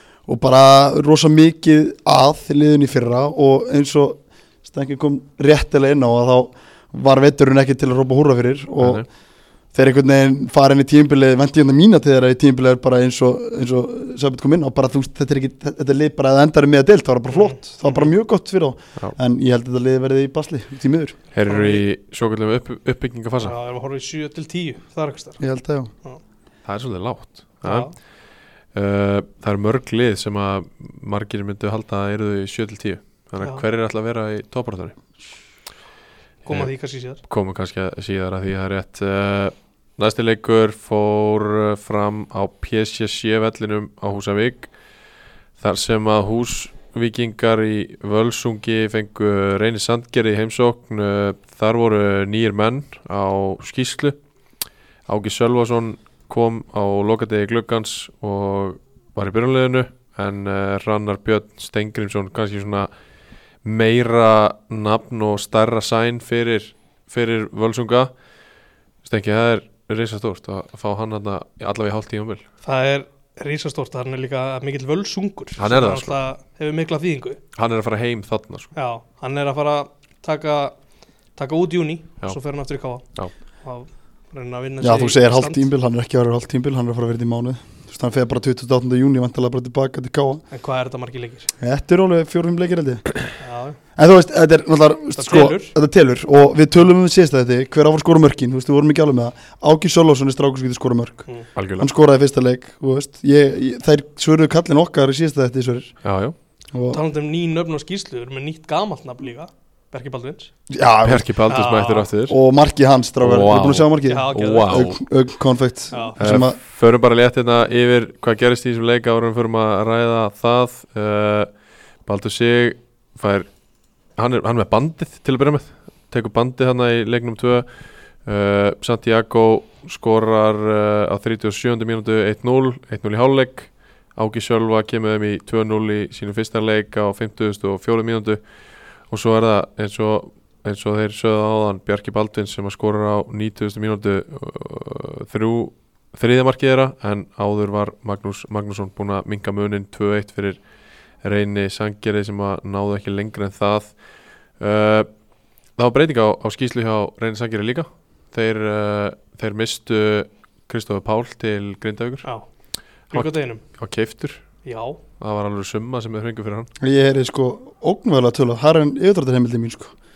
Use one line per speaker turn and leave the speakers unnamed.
Og bara rosa mikið að liðinni fyrra Og eins og Stengi kom réttilega inn á að þá var veturinn ekki til að rópa húra fyrir og
Nei, nei.
þeir einhvern veginn fara inn í tímbilið vendi ég hann að mína til þeirra í tímbilið er bara eins og, eins og Sabit kom inn og bara þú veist þetta er ekki, þetta er lið bara að endari með að deilt það var bara flott,
Mm.
það var bara mjög gott fyrir þá
Já.
en ég held að þetta lið verði í basli, því miður
Þeir eru í svokullum upp, uppbyggingafasa
Já, það er að horfa í 7 til 10, það er ekkert stær
ég held að já,
Það er svolítið lágt ja.
Já,
uh, Það er mörg lið sem að margir myndu halda að eru í 7-10 Þannig
Já.
að hver er alltaf að vera í topparáttunni?
koma því kannski síðar
Komum kannski að- síðar að því það er rétt uh, Næsti leikur fór uh, fram á PSG vellinum á Húsavík þar sem að húsvíkingar í Völsungi fengu reyni sandgerði í heimsókn uh, þar voru nýjir menn á skýslu Áki Sölvason kom á lokadegi gluggans og var í byrjunleginu en uh, Rannar Björn Stengrimsson kannski svona meira nafn og stærra sæn fyrir, fyrir Völsunga Stengi, það er reysa stórt að fá hann þarna allavega í hálft tíma vil
Það er risastórt, hann er líka mikill völsungur
Hann er
sem
það, sko.
náttúrulega Hefur mikla þýðingu
hann er að fara heim þarna sko.
Já, hann er að fara að taka, taka út júni
Já.
og svo fer hann aftur í
Já.
káa og reyna að vinna
já
sig
þú
í
segir
stand.
halvt tímbil, hann er ekki að vera halvt tímbil hann er að fara að vera í mánuð, þú veist hann fer bara 28. júni vantilega bara tilbaka til káa
En hvað er þetta margir leikir?
þetta er alveg fjórum leikir held ég
Já,
En þú veist, þetta er náttúrulega,
Þetta
sko,
telur.
þetta telur og við tölum um síðast að þetta, hver á að fara að skora mörkin, þú veist, við vorum ekki alveg með það, Áki Sölvason er strákur sem getur skora mörk,
mm.
algjörlega
hann skoraði fyrsta leik þú veist, ég, ég, þær svöruðu kallin okkar í síðasta þetta í svörir
já, já.
og,
Talandi um ný nöfn og skýrsluður með nýtt gamalt nafn líka Berki Baldvins
já,
Perki Baldur
Já.
mættir aftur
og marki hans strákar,
Vá.
wow. er búin að sjá markið
Já, geðveikt.
Vá.
Augn- augn konfekt
Já.
sem að,
Förum bara létt hérna yfir hvað gerist í þessum leik árum förum að ræða það uh, Baldur Sig fær, hann, er, hann er með bandið til að byrja með, tekur bandið hann í leiknum 2 uh, Santiago skorar uh, á 37. mínútu 1-0 1-0 í hálfleik Áki Sjölva kemur þeim í 2-0 í sínum fyrsta leik á 54. mínútu og svo er það eins og, eins og þeir sögðu áðan Bjarki Baldvin sem að skorar á 90. mínútu uh, þrjú þriðja markið þeirra en áður var Magnús Magnússon búinn að minga munin 2-1 fyrir reyni sangeri sem að náðu ekki lengra en það uh, það var breyting á, á skýslu hjá reyni sangeri líka þeir, uh, þeir mistu Kristofur Pál til Grindavíkur
Já, líka deginum
á keiftur
Já,
það var alveg summa sem þeir fengu fyrir hann
ég er sko ógnvæðilega tölu, það er enn yfirdrættarheimildi mín sko,